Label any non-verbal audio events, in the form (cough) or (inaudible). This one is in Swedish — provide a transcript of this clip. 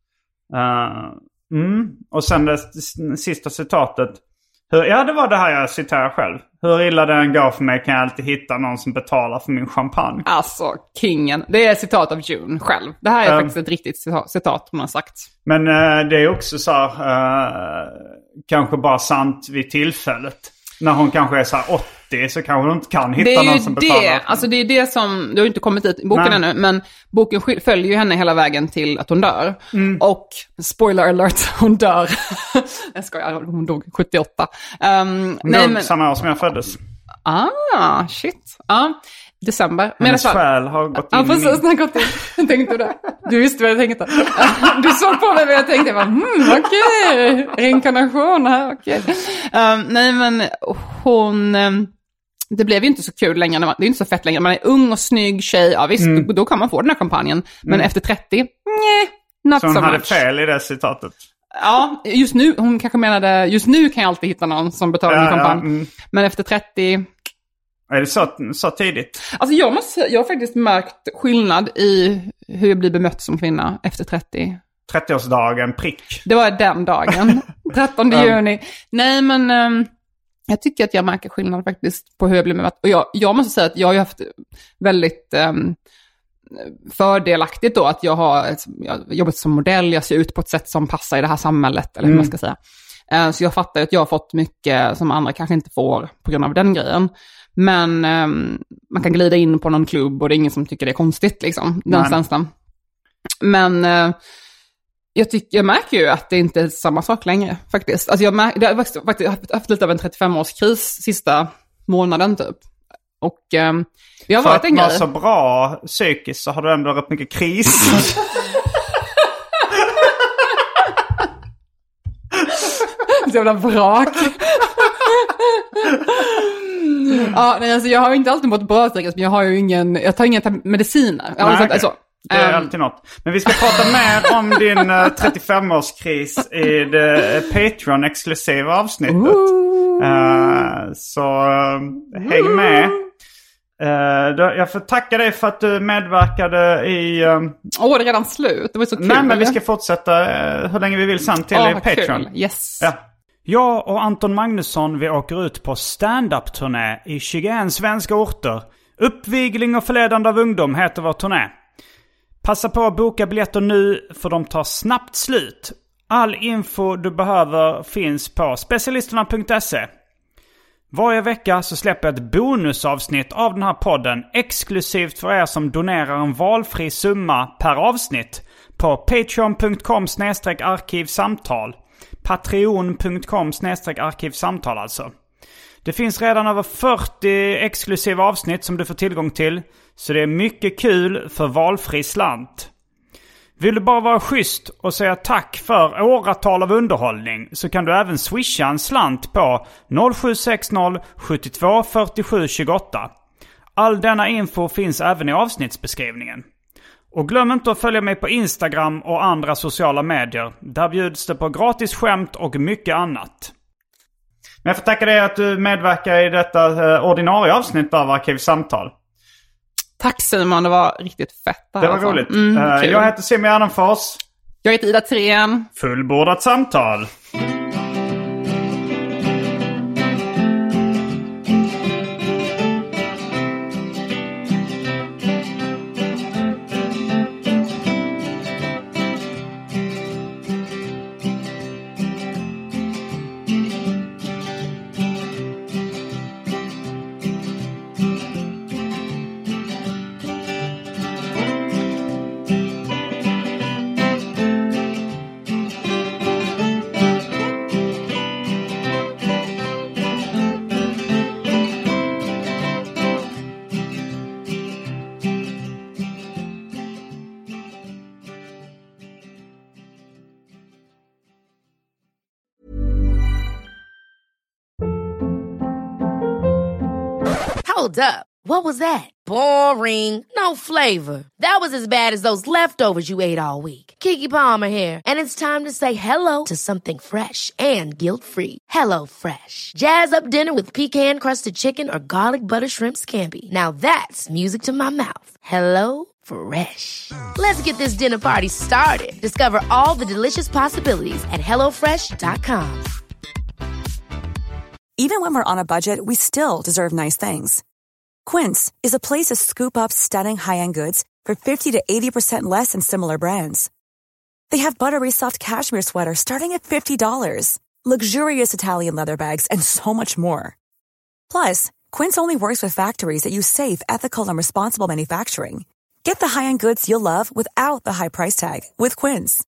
Uh, mm. Och sen det sista citatet. Hur, ja, det var det här jag citerar själv. Hur illa det än går för mig kan jag alltid hitta någon som betalar för min champagne. Alltså, kingen. Det är ett citat av June själv. Det här är Ja. faktiskt ett riktigt cita- citat hon har sagt. Men eh, det är också så här, eh, kanske bara sant vid tillfället. När hon kanske är så här 80 så kanske hon inte kan hitta är någon ju som betalar. det, alltså det är det som, det har ju inte kommit dit i boken Nej. ännu, men boken följer ju henne hela vägen till att hon dör. Mm. Och, spoiler alert, (laughs) hon dör. (laughs) jag skojar, hon dog 78. Um, Hon dog samma år som jag föddes. Ah, shit. Ja. December. Men Hennes själ har gått in Ja, i precis. min. Den har gått in. Jag tänkte det. Du visste vad jag tänkte. (laughs) Du såg på mig vad jag tänkte. Jag bara, hmm, okej. Reinkarnation här, okej. Um, nej, men hon... um, det blev ju inte så kul längre. Man, det är inte så fett längre. Man är ung och snygg tjej. Ja, visst, då, då kan man få den här kampanjen. Men efter 30, nej, not Så hon so hade much. fel i det citatet. Ja, just nu, hon kanske menade, just nu kan jag alltid hitta någon som betalar Ja, ja, kampanj. mm. Men efter 30, Är det så, så tidigt? alltså jag måste jag har faktiskt märkt skillnad i hur jag blir bemött som kvinna efter 30. 30-årsdagen, prick. Det var den dagen, (laughs) 13 juni. Nej, men ehm, jag tycker att jag märker skillnad faktiskt på hur jag blir bemött. Och jag, jag måste säga att jag har haft väldigt um, fördelaktigt då att jag har jag har jobbat som modell, jag ser ut på ett sätt som passar i det här samhället, eller hur man ska säga. Eh, Så jag fattar att jag har fått mycket som andra kanske inte får på grund av den grejen. Men ehm, man kan glida in på någon klubb och det är ingen som tycker det är konstigt, liksom, den Nej. känslan. Men eh, jag, tycker, jag märker ju att det inte är samma sak längre, faktiskt. Alltså jag, märker, det har faktiskt, haft, haft lite av en 35-årskris sista månaden, typ. Och ehm, det har För varit att en grej. så bra psykiskt så har du ändå rätt mycket kris. Så (laughs) jävla vrak. (laughs) ja, nej, alltså jag har inte alltid mått bra psykiskt, men jag har ju ingen, jag tar inga mediciner. Nej, okej. sagt- alltså, Det är ehm, alltid något. Men vi ska prata mer om din eh, 35-årskris i det Patreon-exklusiva avsnittet. Eh, så eh, häng med. Eh, då, jag får tacka dig för att du medverkade i... eh, Åh, det är redan slut. Det var så kul. nej, men vi ska fortsätta eh, hur länge vi vill sen till vad Patreon. kul. Yes. Ja. Jag och Anton Magnusson vi åker ut på stand-up-turné i 21 svenska orter. Uppvigling och förledande av ungdom heter vår turné. Passa på att boka biljetter nu för de tar snabbt slut. All info du behöver finns på specialisterna.se. Varje vecka så släpper jag ett bonusavsnitt av den här podden exklusivt för er som donerar en valfri summa per avsnitt på patreon.com arkivsamtal. Patreon.com arkivsamtal alltså. Det finns redan över 40 exklusiva avsnitt som du får tillgång till. Så det är mycket kul för valfri slant. Vill du bara vara schysst och säga tack för åratal av underhållning så kan du även swisha en slant på 0760 72 47 28. All denna info finns även i avsnittsbeskrivningen. Och glöm inte att följa mig på Instagram och andra sociala medier. Där bjuds det på gratis skämt och mycket annat. Men jag får tacka dig att du medverkar i detta eh, ordinarie avsnitt av Arkivsamtal. Tack Simon, det var riktigt fett det här Det var alltså. roligt. Mm, Eh, jag heter Simon Gärdenfors. jag heter Ida Trén. Fullbordat samtal. Hold up. What was that? Boring. No flavor. That was as bad as those leftovers you ate all week. Kiki Palmer here, and it's time to say hello to something fresh and guilt-free. Hello Fresh. Jazz up dinner with pecan-crusted chicken or garlic butter shrimp scampi. Now that's music to my mouth. Hello Fresh. Let's get this dinner party started. Discover all the delicious possibilities at hellofresh.com. Even when we're on a budget, we still deserve nice things. Quince is a place to scoop up stunning high-end goods for 50 to 80% less than similar brands. They have buttery soft cashmere sweaters starting at $50, luxurious Italian leather bags, and so much more. Plus, Quince only works with factories that use safe, ethical, and responsible manufacturing. Get the high-end goods you'll love without the high price tag with Quince.